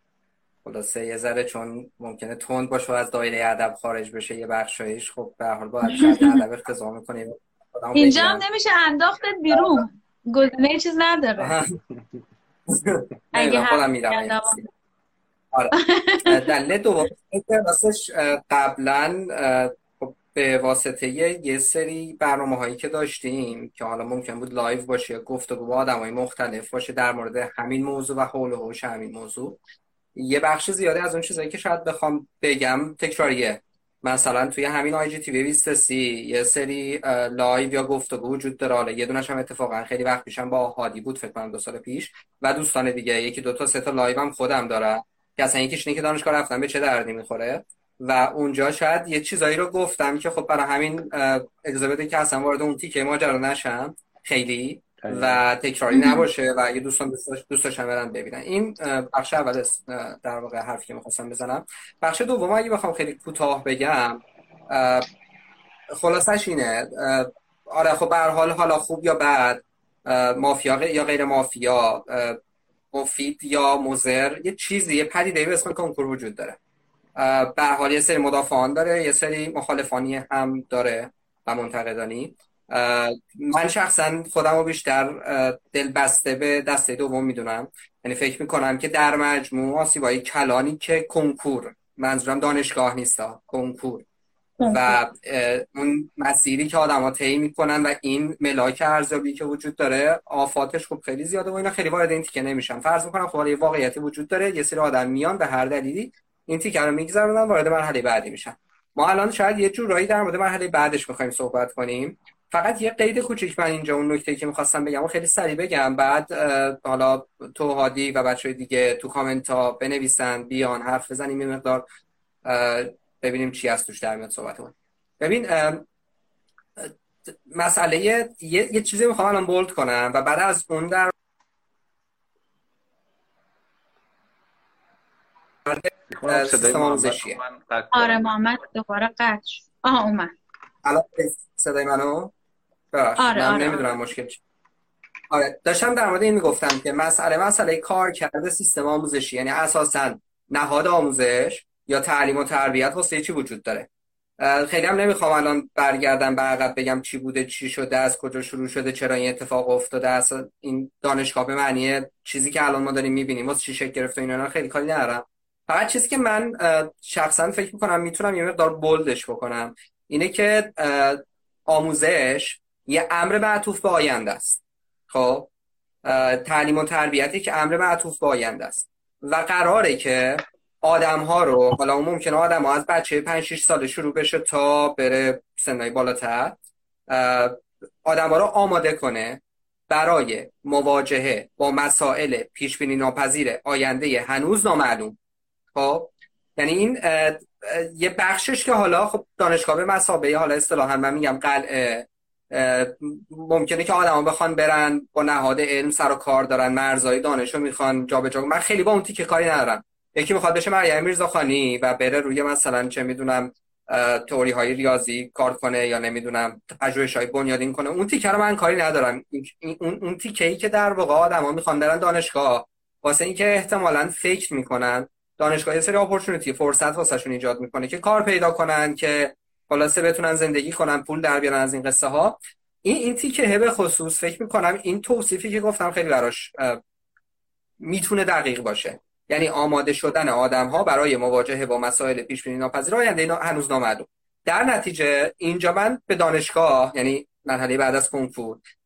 خلاصه یه ذره چون ممکنه تند باشه و از دایره ادب خارج بشه یه بخشایش خب به هر حال باید شاید ادب اقتضا می‌کنه اینجا هم. نمیشه انداختت بیرون. گزینه چیز نداره. اگه خودم حرف میرم. آره. دلیل دوم راستش قبلا خب به واسطه یه سری برنامه هایی که داشتیم که حالا ممکن بود لایو باشه یا گفتگو با آدم های مختلف باشه در مورد همین موضوع و حول و حوش همین موضوع یه بخش زیاده از اون چیزایی که شاید بخوام بگم تکراریه. مثلا توی همین آی جی تی وی 20 یه سری لایو یا گفتگو وجود داره. حالا یه دونش هم اتفاقا خیلی وقت پیشم با هادی بود فکر کنم دو سال پیش و دوستان دیگه یکی دو تا سه تا لایو هم خودم دارم. که اصلا یکیش اینه که دانشگاه رفتم به چه دردی می‌خوره. و اونجا شاید یه چیزایی رو گفتم که خب برای همین اگزابیت که اصلا وارد اون تیکه ماجرا نشم. خیلی. و تکراری نباشه و اگه دوستان دوست داشت- دوست داشتن برن ببینن. این بخش اول در واقع حرفی که می‌خواستم بزنم. بخش دوم اگه بخوام خیلی کوتاه بگم خلاصش اینه آره خب به حال حالا خوب یا بد مافیا یا غیر مافیا مفید یا مضر یه چیزی یه پدیده به اسم کنکور وجود داره. به حال یه سری مدافعان داره یه سری مخالفانی هم داره و منتقدانی. من شخصا خودم رو بیشتر دل بسته به دسته دوم می‌دونم. یعنی فکر می‌کنم که در مجموع آسیبای کلانی که کنکور منظورم دانشگاه نیست کنکور. و اون مسیری که آدما طی می‌کنن و این ملاک ارزیابی که وجود داره آفاتش خب خیلی زیاده و اینا خیلی وارد این تیکه نمیشم فرض می‌کنم خب یه واقعیتی وجود داره یه سری آدم میان به هر دلیلی این تیکه رو میگذرونن وارد مرحله بعدی میشن. ما الان شاید یه جورایی در مورد مرحله بعدش می‌خوایم صحبت کنیم. فقط یه قید کوچیک من اینجا اون نکته که می‌خواستم بگم و خیلی سریع بگم. بعد حالا تو هادی و بچه دیگه تو کامنت ها بنویسن بیان حرف بزنیم یه مقدار. ببینیم چی از توش در میاد صحبتمون ببین مسئله یه, یه چیزی می‌خوام الان بولد کنم و بعد از اون در سیستم آموزشیه. قطع آره. محمد دوباره قطع. آها اومد الان صدای منو آره، من آره، نمی‌دونم مشکل چیه آره داشتم در مورد این می‌گفتم که مسئله مسئله کار کرده سیستم آموزشی یعنی اساسا نهاد آموزش یا تعلیم و تربیت واسه چی وجود داره؟ خیلی هم نمی‌خوام الان برگردم به عقب بگم چی بوده چی شده از کجا شروع شده چرا این اتفاق افتاده اصلا این دانشگاه به معنی چیزی که الان ما داریم می‌بینیم واسه چی شکل گرفته اینا خیلی کاری ندارم. فقط چیزی که من شخصا فکر می‌کنم می‌تونم یه مقدار بولدش بکنم اینه که آموزش یه امر معطوف به آینده است. خب؟ تعلیم و تربیتی که امر معطوف به آینده است. و قراره که آدم ها رو حالا ممکنه آدم ها از بچه 5 6 ساله شروع بشه تا بره سنهای بالاتر آدم ها رو آماده کنه برای مواجهه با مسائل پیش بینی ناپذیر آینده هنوز نامعلوم. خب؟ یعنی این یه بخشش که حالا خب دانشگاه به مسابقه حالا اصطلاحا من میگم قلعه ممکنه که آدما بخوان برن با نهاد علم سر و کار دارن مرزای دانشو می‌خوان جابجا من خیلی با اون تیکه کاری ندارم. یکی می‌خواد بشه مریم میرزاخانی و بره روی مثلا چه می‌دونم توری های ریاضی کار کنه یا نمی‌دونم پژوهش های بنیادین کنه. اون تیکه رو من کاری ندارم. اون اون تیکه ای که در واقع آدما می‌خوان برن دانشگاه واسه اینکه احتمالا فکر می‌کنن دانشگاه یه سری اپورتونتی فرصت واسهشون ایجاد می‌کنه که کار پیدا کنن که خلاصه بتونن زندگی کنن پول در بیارن از این قصه ها این این تیکه به خصوص فکر می‌کنم این توصیفی که گفتم خیلی براش می‌تونه دقیق باشه. یعنی آماده شدن آدم ها برای مواجهه با مسائل پیش بینی ناپذیر آینده اینا هنوز نامعلوم. در نتیجه اینجا من به دانشگاه یعنی مرحله بعد از کنکور